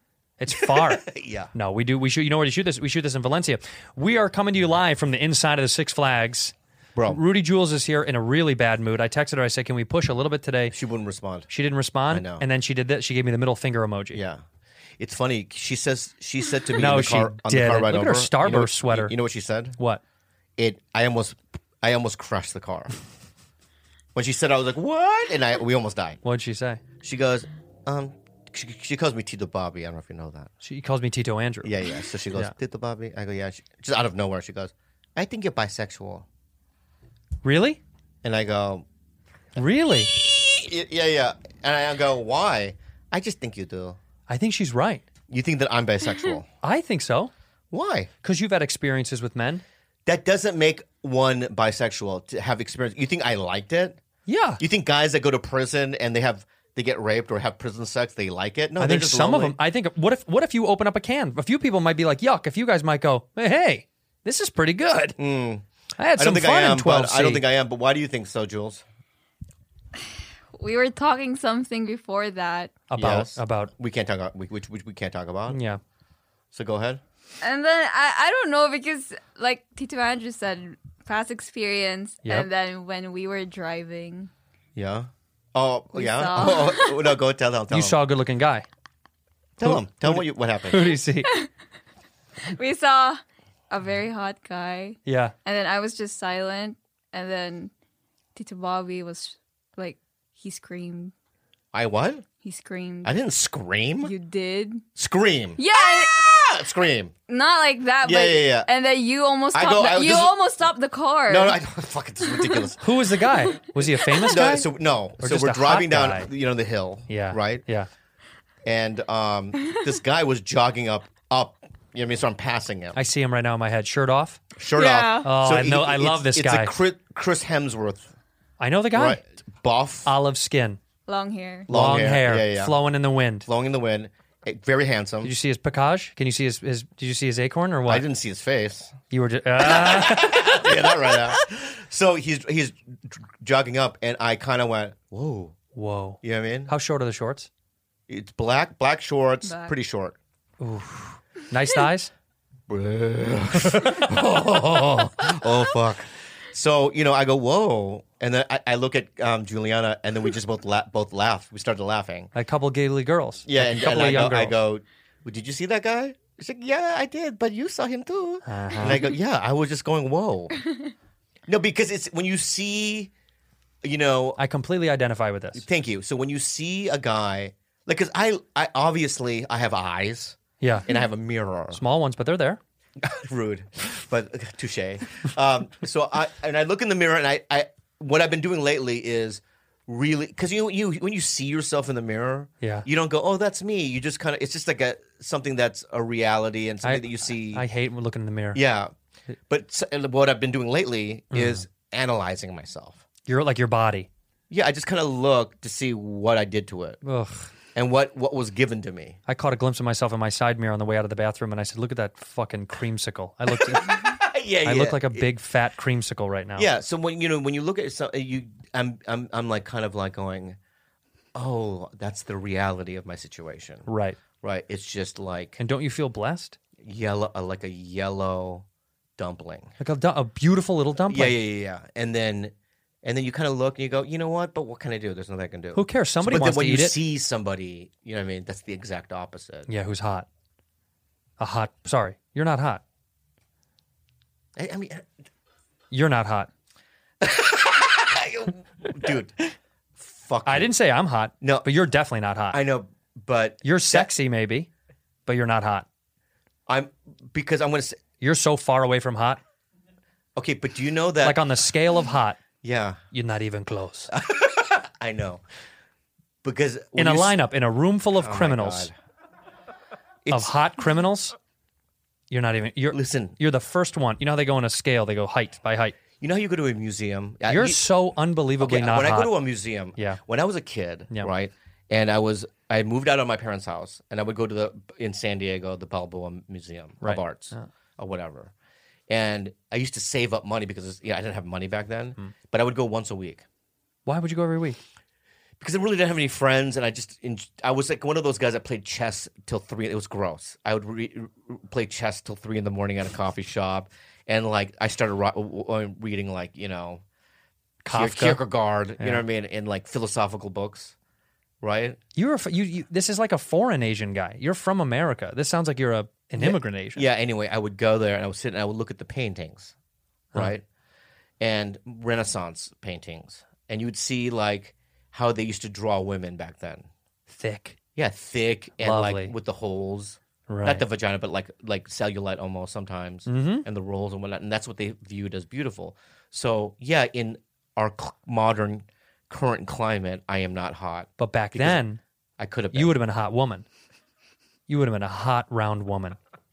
It's far. Yeah. No, we do. We shoot. You know where to shoot this? We shoot this in Valencia. We are coming to you live from the inside of the Six Flags. Bro. Rudy Jules is here in a really bad mood. I texted her. I said, "Can we push a little bit today?" She wouldn't respond. She didn't respond. I know. And then she did this. She gave me the middle finger emoji. Yeah. It's funny. She says she said to me No, in the she car, on the car didn't. ride Look at over. her you know Starburst what- sweater. You know what she said? What? It. I almost. I almost crashed the car. when she said, I was like, "What?" And I we almost died. What'd she say? She goes, um, she, she calls me Tito Bobby. I don't know if you know that. She calls me Tito Andrew. Yeah, yeah. So she goes, Yeah. Tito Bobby. I go, yeah. She, just out of nowhere, she goes, I think you're bisexual. Really? And I go, Really? "Y- yeah, yeah. And I go, why? I just think you do. I think she's right. You think that I'm bisexual? I think so. why? Because you've had experiences with men. That doesn't make one bisexual to have experience. You think I liked it? Yeah. You think guys that go to prison and they have they get raped or have prison sex, they like it? No, I they're think just some lonely. of them. I think what if what if you open up a can? A few people might be like, "Yuck!" A few guys might go, "Hey, hey this is pretty good." I had Hmm. I some don't think fun I am. in twelve. But I don't think I am. But why do you think so, Jules? We were talking something before that, about Yes. about We can't talk about we- which which we can't talk about. yeah. So go ahead. and then I, I don't know because like Tito Andrew said, past experience, Yep. and then when we were driving, Yeah. Oh yeah. saw. Oh, oh, no, go tell them. Tell You them. saw a good-looking guy. Tell them. Tell them what you, what Who happened. do you see? we saw a very hot guy, yeah. and then I was just silent, and then Tito Bobby was like, he screamed, I what? he screamed, I didn't scream. you did, Scream. yeah. Ah, scream. Not like that, Yeah, but yeah, yeah. and then you almost I stopped go- the, I- you this is- almost stopped the car. No, no, I don't, fuck it. This is ridiculous. Who was the guy? Was he a famous guy? No, so no. Or so just a we're hot driving down, guy? you know, the hill. yeah. Right. Yeah. And um, this guy was jogging up, up. You know what I mean? So I'm passing him, I see him right now in my head, shirt off. shirt Yeah. off. Oh, so I know- I it's- love this it's guy. a Chris, Chris Hemsworth, I know the guy. right? Buff. Olive skin. long hair. Uh, Long, Long hair. hair, Yeah, yeah. flowing in the wind. Blowing in the wind. eh, Very handsome. Did you see his package? Can you see his, his? Did you see his acorn or what? I didn't see his face. You were just. Ah. Yeah, that right out. So he's he's jogging up, and I kind of went, "Whoa!" Whoa. You know what I mean? How short are the shorts? It's black, black shorts, Black. pretty short. Nice thighs. Oh fuck! So you know, I go, "Whoa!" And then I, I look at um, Juliana, and then we just both la- both laugh. We started laughing. A couple giggly girls. Yeah, Like and, a couple and I, of young go, I girls. go, "Well, "Did you see that guy?" She's like, "Yeah, I did, but you saw him too." Uh-huh. And I go, "Yeah, I was just going, whoa." no, because it's when you see, you know, I completely identify with this. Thank you. So when you see a guy, like, because I, I obviously I have eyes Yeah. and I have a mirror. Small ones, but they're there. Rude, but touche. Um, so I and I look in the mirror and I, I what I've been doing lately is really because you you when you see yourself in the mirror, Yeah. you don't go, oh, that's me. You just kind of it's just like a something that's a reality and something that you see. I hate looking in the mirror. yeah, but s- what I've been doing lately Mm. is analyzing myself. You're like your body. Yeah, I just kind of look to see what I did to it Ugh. and what what was given to me. I caught a glimpse of myself in my side mirror on the way out of the bathroom, and I said, "Look at that fucking creamsicle." I looked. Uh, yeah, I look like a big fat creamsicle right now. yeah. So when you know when you look at some, uh, you I'm I'm I'm like kind of like going, oh, that's the reality of my situation, Right. right? It's just like And don't you feel blessed? yellow, uh, like a yellow dumpling. Like a, du- a beautiful little dumpling. Yeah, yeah, yeah, yeah. And then and then you kind of look and you go, you know what? But what can I do? There's nothing I can do. Who cares? Somebody but wants then when to you eat it. see somebody, you know what I mean? That's the exact opposite. yeah, who's hot? A hot. Sorry, you're not hot. I, I mean, You're not hot. dude, fuck. I you. didn't say I'm hot. No. but you're definitely not hot. I know, but you're sexy, maybe, but you're not hot. I'm because I'm gonna say. You're so far away from hot. Okay, but do you know that? Like on the scale of hot, yeah, you're not even close. I know. Because Uh, when In a you s- Oh lineup, in a room full of criminals, God. of It's- hot criminals, you're not even. You're Listen. You're the first one. You know how they go on a scale? They go height by height. you know how you go to a museum. Uh, You're you- so unbelievably okay, not when hot. I go to a museum. Yeah. When I was a kid, Yeah. right, and I was I had moved out of my parents' house, and I would go to the in San Diego the Balboa Museum Right. of Arts or whatever, and I used to save up money because you know, I didn't have money back then, Hmm. but I would go once a week. Why would you go every week? because I really didn't have any friends, and I just en- I was like one of those guys that played chess till three. It was gross. I would re- re- play chess till three in the morning at a coffee shop, and like I started ro- w- w- reading like you know Kier- Kafka. Kierkegaard, you Yeah. know what I mean, and like philosophical books, right? You're a, f- you, you. This is like a foreign Asian guy. You're from America. This sounds like you're a an immigrant Asian. Yeah. Anyway, I would go there and I would sit and I would look at the paintings, right, and Renaissance paintings, and you would see like how they used to draw women back then. thick. Yeah, thick and Lovely. like with the holes. Right. Mm-hmm. not the vagina, but like like cellulite almost sometimes, and the rolls and whatnot, and that's what they viewed as beautiful. So yeah, in our cl- modern current climate, I am not hot. but back because then, I could have been, you would have been a hot woman. You would have been a hot round woman.